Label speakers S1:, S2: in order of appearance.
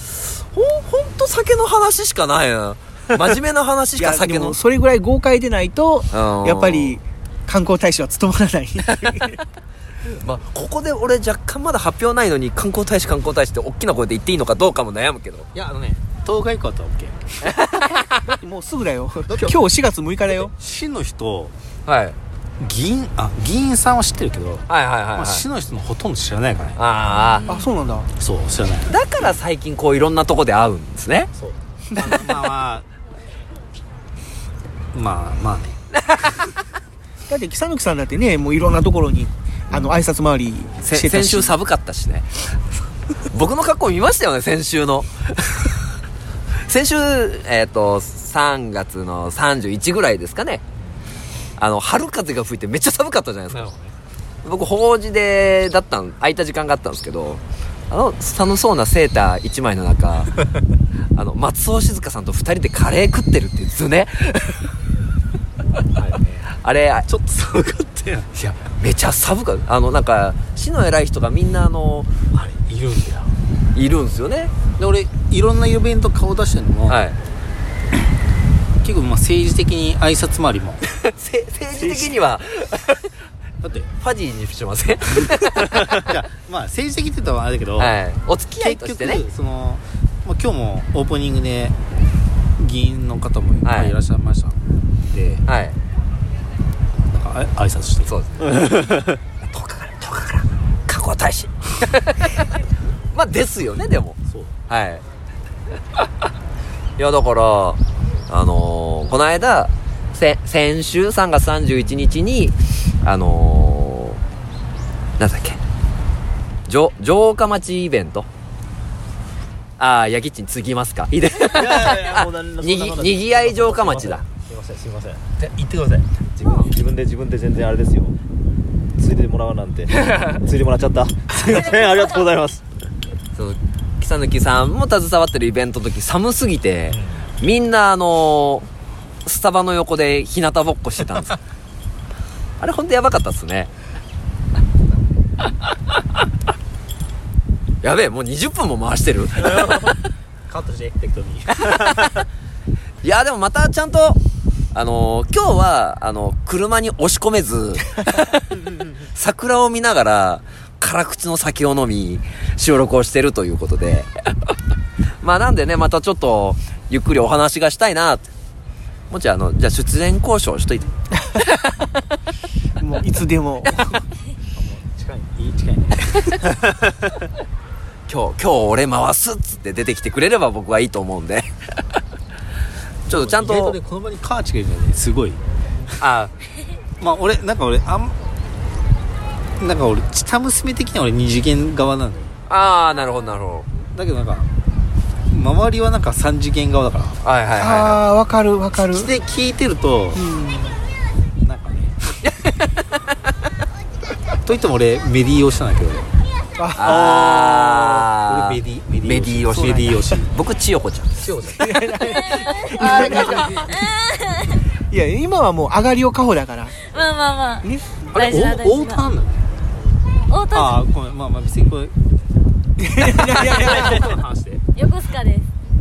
S1: ほんほんと酒の話しかないな真面目な話し
S2: い
S1: か
S2: や、
S1: 酒
S2: で
S1: の
S2: もそれぐらい豪快でないと、
S1: うん
S2: やっぱり観光大使は務まらない。
S1: まあ、ここで俺若干まだ発表ないのに観光大使観光大使って大きな声で言っていいのかどうかも悩むけど
S3: いやあのね東海行こうとは OK
S2: だってもうすぐだ よ。今日4月6日だよ。
S3: 市の人
S1: はい
S3: 議員あ議員さんは知ってるけど、
S1: はいはいはい、
S3: ま
S1: は
S3: あ、
S1: い、
S3: 市の人のほとんど知らないからね
S1: あ
S2: あ、そうなんだ。
S3: そう知らない
S1: あだから最近こういろんなとこで会うんですね
S3: そうまあまあまあまあまあね
S2: だって、北貫さんだってね、もういろんなところに、あの、挨拶回り
S1: せ
S2: してた
S1: 先
S2: し。
S1: 週寒かったしね 僕の格好見ましたよね先週の 先週えっ、と3月の31ぐらいですかねあの春風が吹いてめっちゃ寒かったじゃないですか僕法事でだったん空いた時間があったんですけどあの寒そうなセーター1枚の 中あの松尾静香さんと2人でカレー食ってるっていう図ねあれあ
S3: ちょっと寒かったよいや
S1: めちゃ寒かったあのなんか市の偉い人がみんなあの
S3: あれいるんだよ
S1: いるんですよね
S3: で俺いろんなイベント顔出してるのも、
S1: はい
S3: 結構まあ政治的に挨拶回りも
S1: せ政治的には
S3: だって
S1: ファジーにしません
S3: いやまあ政治的って言ったらあれだけど、
S1: はいお付き合いと
S3: 結
S1: し
S3: 局、
S1: てね
S3: その、まあ、今日もオープニングで議員の方もいっぱいいらっしゃいました、で
S1: はい
S3: なんかあ挨拶して
S1: そうです10日から10日から加工大使 まあですよねでも
S3: そう
S1: はいいやだからあのーこの間せ先週3月31日にあのーなんだっけ城城下町イベントああヤギッチン継ぎますかいいで
S4: いやいやいやもう何
S1: に
S4: の
S1: ぎ
S4: そんなこと
S1: にぎわい城下町だ
S4: すいませんすいませんじゃ行ってください自分自分で自分で全然あれですよついでもらうなん てついでもらっちゃ ったすいませんありがとうございます
S1: そう草抜さんも携わってるイベントの時寒すぎて、みんなあのースタバの横で日向ぼっこしてたんですよあれほんとやばかったっすねやべえもう20分も回してる
S4: カットして適当に
S1: いやでもまたちゃんとあのー今日はあの車に押し込めず桜を見ながら辛口の酒を飲み収録をしてるということで まあなんでねまたちょっとゆっくりお話がしたいなってもちろんあのじゃあ出演交渉しといて
S2: もういつで も
S4: 近いいい近いね
S1: 今日今日俺回すっつって出てきてくれれば僕はいいと思うんで ちょっとちゃん
S3: 意外
S1: と
S3: ねこの場にカーチがいるんだよねすごい
S1: あ
S3: まあ俺なんか俺あんなんか俺下娘的には俺二次元側なのよ
S1: あーなるほどなるほ
S3: だけどなんか周りはなんか三次元側だか
S1: どはいはいはいはい
S2: ああわかるわかる
S3: らで聞いてると、なんかねといっても俺メディー推しなんだけど
S1: あ
S3: 俺メディメディ
S1: メディ推し
S3: メディ推し
S1: 僕千代子ちゃん
S3: そうだね
S2: いや今はもう上がりをカホだから
S5: まあまあまあ
S2: ね
S3: あれ
S5: 大事だ大事だ
S3: 太田なの
S5: 太田さ
S3: ああごめんまあまあ別にこれ太田の話で
S5: ん横須賀です